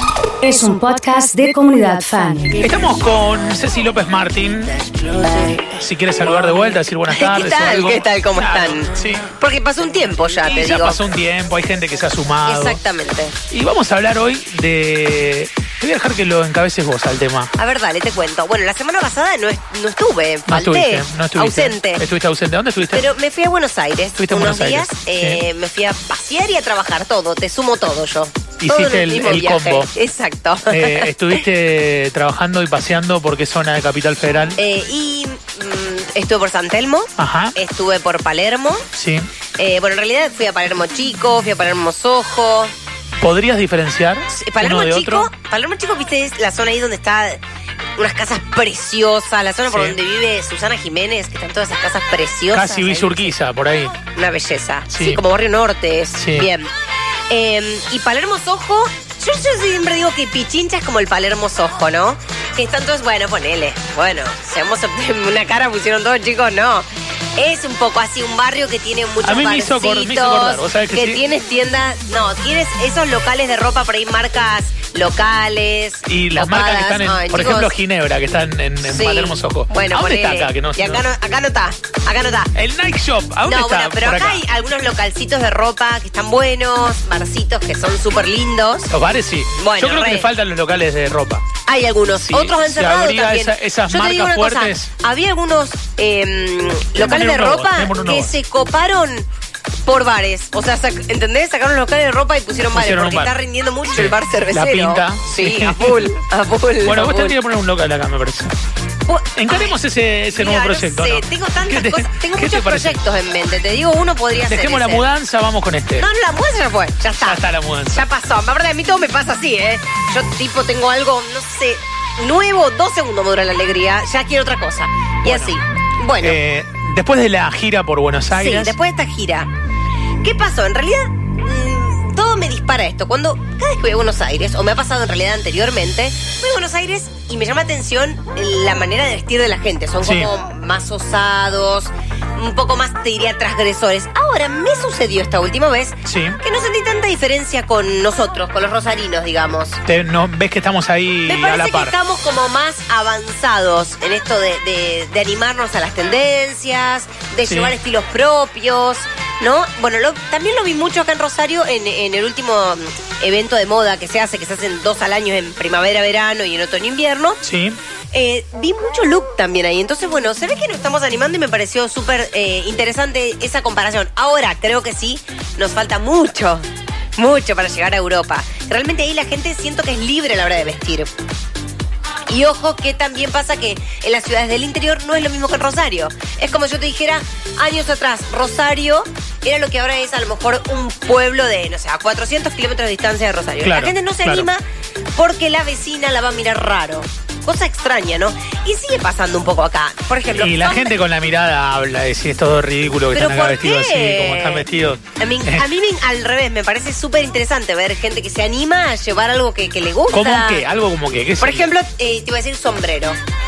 es un podcast de comunidad fan. Estamos con Ceci López Martín. Si quieres saludar de vuelta, decir buenas tardes. ¿Qué o tal? algo. ¿Qué tal? ¿Cómo Claro, están? Sí. Porque pasó un tiempo ya, Y te ya digo. pasó un tiempo, hay gente que se ha sumado. Exactamente. Y vamos a hablar hoy de. Te voy a dejar que lo encabeces vos al tema. A ver, dale, te cuento. Bueno, la semana pasada no, est- no estuve, No falté, estuviste, no estuviste. ausente. Estuviste ausente. ¿Dónde estuviste? Pero me fui a Buenos Aires Estuviste en unos Buenos días, Aires, eh, me fui a pasear y a trabajar todo, te sumo todo yo. Hiciste Todo en el- mismo el viaje. combo. Exacto. Eh, estuviste trabajando y paseando por qué zona de Capital Federal. Eh, y mm, estuve por San Telmo, Ajá. estuve por Palermo. Sí. Eh, bueno, en realidad fui a Palermo Chico, fui a Palermo Sojo. ¿Podrías diferenciar Palermo uno de Chico, otro? Palermo Chico, viste, es la zona ahí donde está unas casas preciosas, la zona por Sí. donde vive Susana Jiménez, que están todas esas casas preciosas. Casi ahí. Villurquiza, por ahí. Una belleza. Sí. Sí, como Barrio Norte es. Sí. Bien. Eh, y Palermo Sojo, yo, yo siempre digo que Pichincha es como el Palermo Sojo, ¿no? Que están todos, bueno, ponele. Bueno, seamos opt- una cara pusieron todos, chicos, no. Es un poco así, un barrio que tiene muchos A mí me hizo acor- me hizo acordar, barcitos, vos sabés que sí. tienes tiendas, no, tienes esos locales de ropa por ahí, marcas locales. Y las copadas. marcas que están en, Ay, por chicos, ejemplo, Ginebra, que están en, en sí. Palermo Soho. Bueno, ¿A dónde está ponele. acá? Que no, y acá no, no- acá no está, acá no está. El Nike Shop, ¿a dónde No, está? bueno, pero Por acá, hay algunos localcitos de ropa que están buenos, barcitos que son súper lindos. Los bares sí. Bueno, Yo creo que re. le faltan los locales de ropa. Hay algunos, Sí, otros han si cerrado habría también. esa- esas Yo te digo una marcas cosa, fuertes. había algunos eh, locales de uno nuevo, ropa démosle uno que nuevo. se coparon por bares. O sea, sac- ¿entendés? Sacaron los locales de ropa y pusieron bares Pusieron un porque bar. está rindiendo mucho Sí. el bar La cervecero. pinta. Sí, a full, a full. Bueno, vos a full. tenés que poner un local acá, me parece. Bu- Encaremos ese, ese Mira, nuevo no proyecto. sé, ¿no? tengo ¿Qué tantas te- cosas, tengo qué te muchos parece? proyectos en mente. Te digo, uno podría ser Dejemos la ese. mudanza, vamos con este. No, no, la mudanza ya fue. Ya está. Ya está la mudanza. Ya pasó. Aparte, a mí todo me pasa así, ¿eh? Yo, tipo, tengo algo, no sé, nuevo, dos segundos me dura la alegría. Ya quiero otra cosa. Y así. Bueno, Eh, después de la gira por Buenos sí, Aires. después de esta gira. ¿Qué pasó? En realidad, mm, todo me dispara esto. Cuando, cada vez que voy a Buenos Aires, o me ha pasado en realidad anteriormente, voy a Buenos Aires y me llama la atención la manera de vestir de la gente. Son Sí. como más osados, un poco más, te diría, transgresores. Ahora, me sucedió esta última vez Sí. que no sentí tanta diferencia con nosotros, con los rosarinos, digamos. Te- no, ves que estamos ahí Me a la parece que par. estamos como más avanzados en esto de, de- de animarnos a las tendencias, de Sí. llevar estilos propios, ¿no? Bueno, lo- también lo vi mucho acá en Rosario en, en el último mm, evento de moda que se hace, que se hacen dos al año en primavera, verano y en otoño-invierno. Sí. Eh, vi mucho look también ahí. Entonces, bueno, se ve que nos estamos animando y me pareció súper eh, interesante esa comparación. Ahora, creo que sí, nos falta mucho, mucho para llegar a Europa. Realmente ahí la gente siento que es libre a la hora de vestir. Y ojo que también pasa que en las ciudades del interior no es lo mismo que en Rosario. Es como yo te dijera años atrás, Rosario era lo que ahora es a lo mejor un pueblo de, no sé, a 400 kilómetros de distancia de Rosario. Claro, la gente no se claro. anima porque la vecina la va a mirar raro. Cosa extraña, ¿no? Y sigue pasando un poco acá. Por ejemplo, Y la son- gente con la mirada habla, de si es todo ridículo que ¿Pero están acá por vestidos qué? así, como están vestidos. A mí, a mí me- al revés, me parece súper interesante ver gente que se anima a llevar algo que, que le gusta. ¿Cómo qué? Algo como que. ¿qué Por sé yo? ejemplo, eh, te iba a decir sombrero.